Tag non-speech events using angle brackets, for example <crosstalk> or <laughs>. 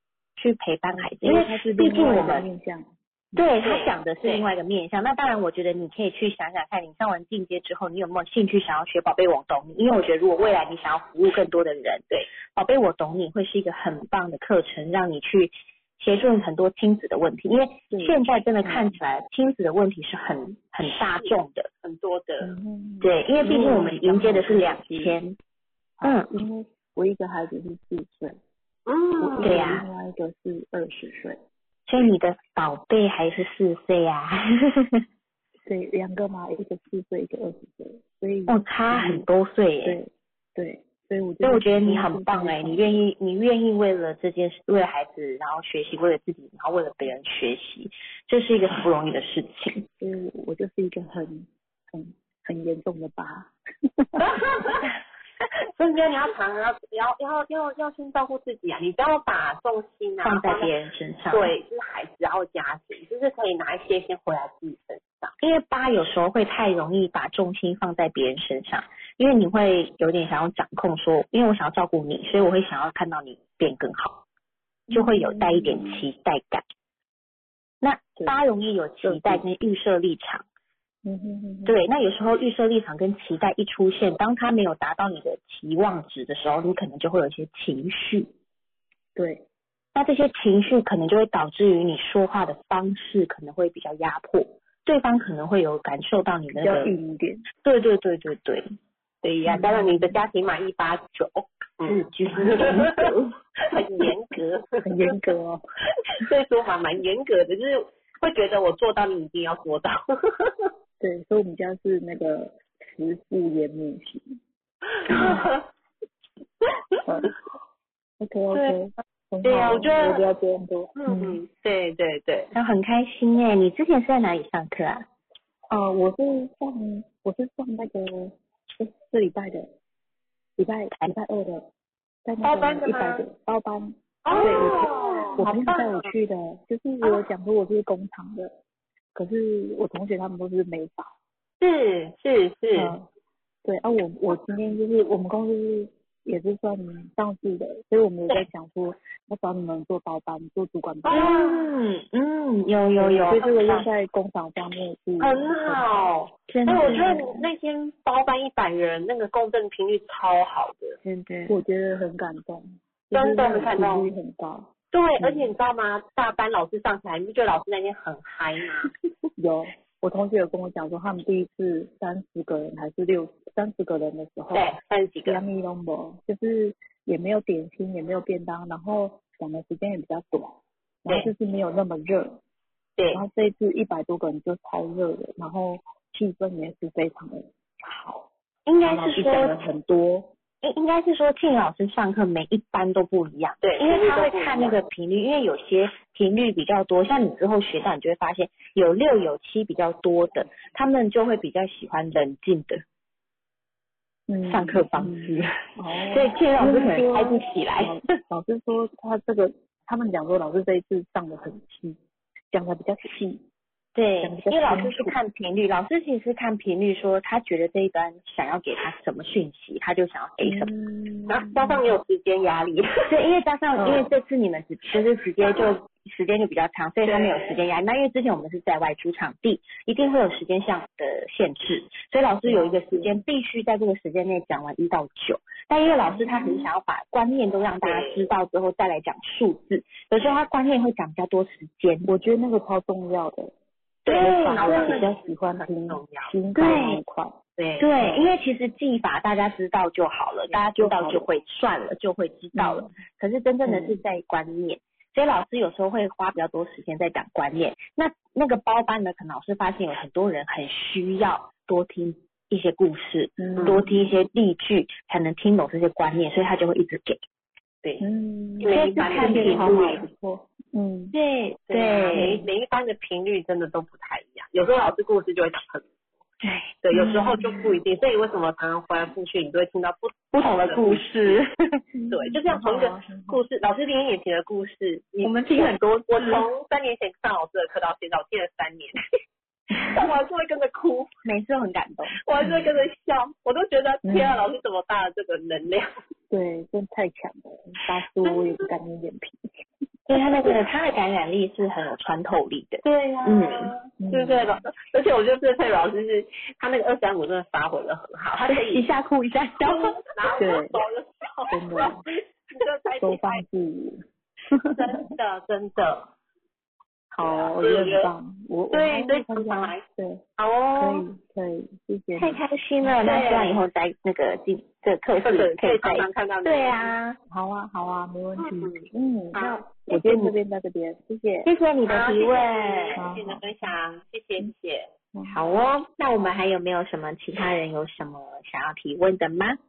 去陪伴孩子，因因为为它是毕另竟外我一个们面向，对对他讲的是对另外一个面向，那当然，我觉得你可以去想想看，你上完进阶之后，你有没有兴趣想要学宝贝我懂你？因为我觉得如果未来你想要服务更多的人，对宝贝我懂你会是一个很棒的课程，让你去协助很多亲子的问题，因为对现在真的看起来亲子的问题是很很大众的，很多的，嗯，对，因为毕竟我们迎接的是两千，嗯，因为我一个孩子是四岁，嗯我 <laughs> 对呀另外一个是二十岁，所以你的宝贝还是四岁啊呀、嗯对，两个嘛，一个四岁，一个二十岁，所以 <laughs> 哦，差很多岁耶。对对，所以我所以我觉得你是很棒非哎、常你愿意，你愿意为了这件事，为了孩子，然后学习，为了自己，然后为了别人学习，这是一个很不容易的事情。所以我就是一个很很很严重的疤， <laughs> 所以你要常常要要要要先照顾自己啊，你不要把重心啊放在花别人身上，，对，就是孩子然后家庭，就是可以拿一些先回来自己身上。因为八有时候会太容易把重心放在别人身上，因为你会有点想要掌控说，因为我想要照顾你，所以我会想要看到你变更好，就会有带一点期待感。那八容易有期待跟预设立场。嗯哼哼哼，对，那有时候预设立场跟期待一出现，当他没有达到你的期望值的时候，你可能就会有一些情绪。对那这些情绪可能就会导致于你说话的方式可能会比较压迫，对方可能会有感受到你的比那较个。硬一点，对对对对对，对呀、嗯加上你的家庭满一八九，日嗯，剧严格 <laughs> 很严格， <laughs> 很严格哦。所以说嘛蛮严格的，就是会觉得我做到你一定要做 <laughs> 到。对，所以我们家是那个慈父严母型。 <laughs> 嗯 OK OK，很好，对啊我我觉得不要这样做。嗯，嗯，对对对，那很开心哎、你之前是在哪里上课啊？呃，我是上我是上那个这这礼拜的礼拜礼拜二的，在那包班的个一吗百个包班，对哦，我好朋友带棒我哦，去的，就是我有讲过我是工厂的，可是我同学他们都是美发。是是是，嗯，对啊，我我今天就是我们公司是也是算上市的，所以我们有在想说要找你们做包班，做主管班。哦嗯嗯，有有有所以，这个用在工厂方面是哦很。好。真的哎，，我觉得你那天包办一百人，那个共振频率超好的。真的我觉得很感动，真的很感动就是那个频率很高。对，而且你知道吗？大班老师上起来，你不觉得老师那天很嗨吗？有，我同学有跟我讲说，他们第一次三十个人还是六三十个人的时候，对，三十几个，哦两米都没有，就是也没有点心，也没有便当，然后讲的时间也比较短，然对后就是没有那么热，对然后这一次一百多个人就超热的，然后气氛也是非常的好，应该然后是就讲说了很多，应应该是说，庆老师上课每一班都不一样，对因为他会频率都不一样看那个频率，因为有些频率比较多，像你之后学到，你就会发现有六有七比较多的，他们就会比较喜欢冷静的嗯，嗯上课方式，哦， <laughs> 所以庆老师可因能为开不起来。老老师说他这个，他们讲说老师这一次上的很细，讲的比较细， <laughs> 对讲得比，较因为老师清是楚看频率，老师其实是看频率，说他觉得这一班想要给他什么讯息，他就想要给什么。嗯然后加上也有时间压力， <laughs> 对，因为加上、嗯因为这次你们只就是直接就时间就比较长，所以他没有时间压力。那因为之前我们是在外租场地，一定会有时间上的限制，所以老师有一个时间必须在这个时间内讲完一到九。但因为老师他很想要把观念都让大家知道之后再来讲数字，有时候他观念会讲比较多时间。我觉得那个超重要的，对我反而对比较喜欢很听重要听到那一对块。对对，因为其实技法大家知道就好了，大家知道就会算了，嗯就会知道了。可是真正的是在观念，所以老师有时候会花比较多时间在讲观念。那那个包班呢，可能老师发现有很多人很需要多听一些故事，嗯多听一些例句，才能听懂这些观念，所以他就会一直给。对，嗯，因为每一班的频率不错，嗯，对啊每对一每一班的频率真的都不太一样，有时候老师故事就会讲很对，对，有时候就不一定，所以为什么常常回来复训，你都会听到不不同的故事？对，就像同一个嗯故事，老师听一年前的故事，你我们听很多次我从三年前上老师的课到现在，我听了三年，但我还是会跟着哭，每次都很感动。我还是会跟着笑，我都觉得天啊，老师怎么大的这个能量？对，真的太强了，大叔我也不敢捏眼皮。因为他那个他的感染力是很有穿透力的，对呀、嗯对不对？老师，而且我觉得最佩服老师是他那个二三五真的发挥的很好，他可以一下哭一下 <laughs> 笑。然后对走了笑，真的老师 <laughs> 你这才收厉放害，自如，真的真的。 <laughs> 好，我觉得很棒，我我对还所以会常参常加来，对，好可哦，以可以，谢谢太你，开心了，那对希望以后在那个这这课或者是可可以以在常常看到你。对，啊，好啊好啊，没问嗯题，嗯，那好，我今天这边到这边，谢谢，谢谢你的好，谢提谢问。你，谢谢你的分享，谢谢谢谢。嗯好哦，那我们还有没有什么其他人有什么想要提问的吗？